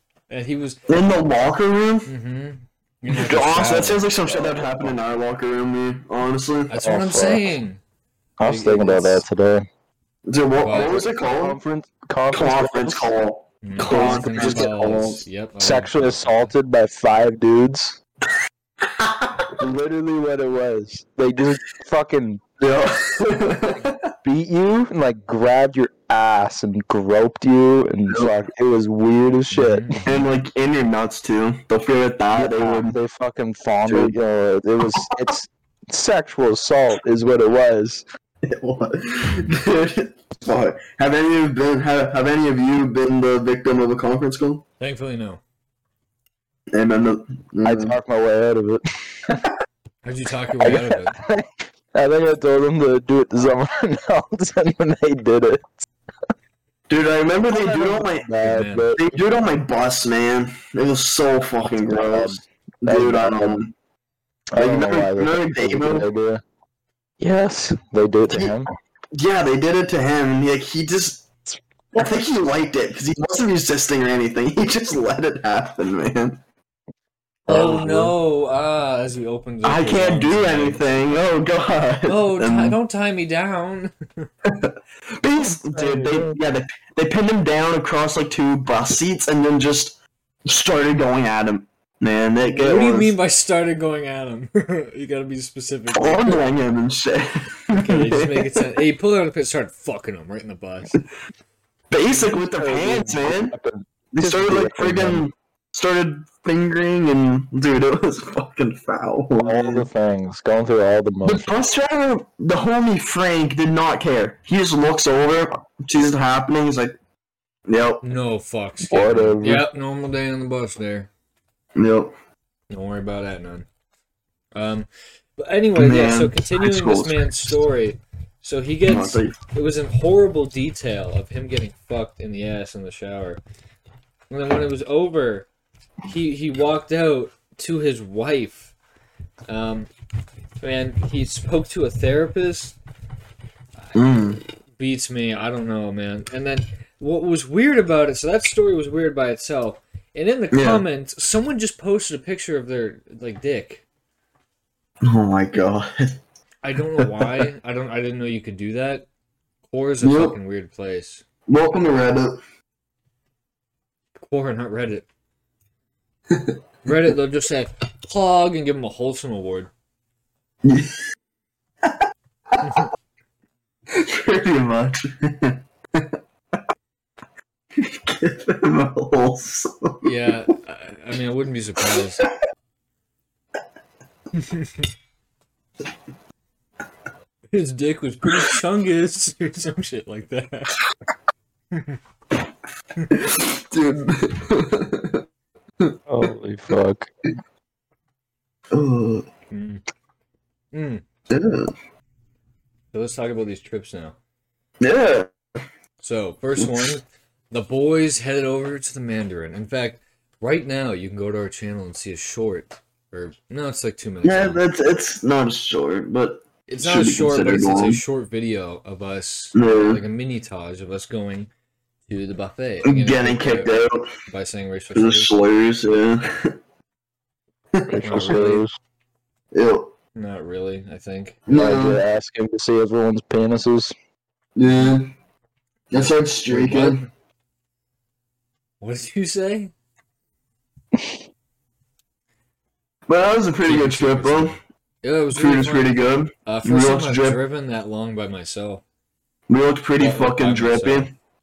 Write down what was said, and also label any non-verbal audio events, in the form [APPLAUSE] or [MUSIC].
and he was, in the locker room? Mm-hmm. mm hmm. Honestly, that sounds like some shit that would happen in our locker room, dude, honestly. That's what Oh, I'm fuck. saying. I was thinking about that It's- today. Dude, what, Wow. what was it called? Conference, conference, Conference calls. call. Mm, Clogged fucking just balls. balls. Yep. uh, I Sexually wouldn't- assaulted by five dudes. Literally what it was. They just fucking Yeah. [LAUGHS] beat you and like grabbed your ass and groped you and fuck. It was weird as shit. Mhm. And like in your nuts too. Don't forget that. They would. they fucking fondled. you know, it was it's sexual assault is what it was. [LAUGHS] Dude, fuck. Have any of been? Have, have any of you been the victim of a conference call? Thankfully, no. And then the, I talked my way out of it. [LAUGHS] How'd you talk your way out [LAUGHS] of it? I think I told them to do it to someone [LAUGHS] else, and when they did it, dude, I remember they do it on my bad, but they do it on my bus, man. It was so fucking gross, dude. I um, Oh, I don't know Remember- why. they remember thought it was a Damo? good idea. Yes, they did it to him. yeah, they did it to him, and like he just. I think [LAUGHS] he liked it because he wasn't resisting or anything. He just let it happen, man. Oh Um, no! Ah, as he opens. up I his can't do arms. anything. Um, Oh god. Oh, ti- [LAUGHS] And don't tie me down. bas- dude, they yeah they they pinned him down across like two bus seats and then just started going at him. Man, that What do you mean by started going at him? [LAUGHS] you gotta be specific. Ordering him and shit. Okay, just make it sense. Hey, pull it out of the pit, start fucking him right in the bus. [LAUGHS] Basic [LAUGHS] with their hands, man. They Just started like ripping friggin' started fingering and dude, [LAUGHS] it was fucking foul. All the things, going through all the The motions. bus driver, the homie Frank, did not care. He just looks over, sees it happening. He's like, "Yep, No fucks. Whatever. Yep, normal day on the bus there. yep." Don't worry about that none. Um, but anyway, yeah. So Man, high continuing school this is- man's story, so he I'm not gets like, It was in horrible detail of him getting fucked in the ass in the shower. And then when it was over, he he walked out to his wife. Um, and he spoke to a therapist. mm, Beats me. I don't know, man. And then what was weird about it? So that story was weird by itself. And in the Yeah. comments, someone just posted a picture of their like dick. oh my god. [LAUGHS] I don't know why. I don't. I didn't know you could do that. Or is a Yep. fucking weird place. Welcome to Reddit. Quora, not Reddit. [LAUGHS] Reddit, they'll just say plug and give him a wholesome award. [LAUGHS] Pretty much. Give him a wholesome. Yeah, I, I mean, I wouldn't be surprised. [LAUGHS] His dick was pretty chungus [LAUGHS] or some shit like that. Dude. Holy fuck. [LAUGHS] Ugh, Mm. Mm. yeah. So let's talk about these trips now. Yeah. So, first one, the boys headed over to the Mandarin. In fact, right now you can go to our channel and see a short. Or no, it's like two minutes. Yeah, long. that's it's not short, but It's Should not a be short, but considered Mm-hmm. it's, it's a long. short video of us, yeah, like a mini tage of us going to the buffet. and getting kicked out. By saying racial The slurs. slurs, yeah. Racial Not really. slurs. Ew. Not really, I think. Like you're asking to see everyone's penises. Yeah. I started Wait, streaking. what? What did you say? But that was a pretty good trip, bro. Yeah, it was Food really was pretty fun. good. Uh, Real first time I've strip. driven that long by myself. We looked pretty Yeah, fucking by myself. drippy.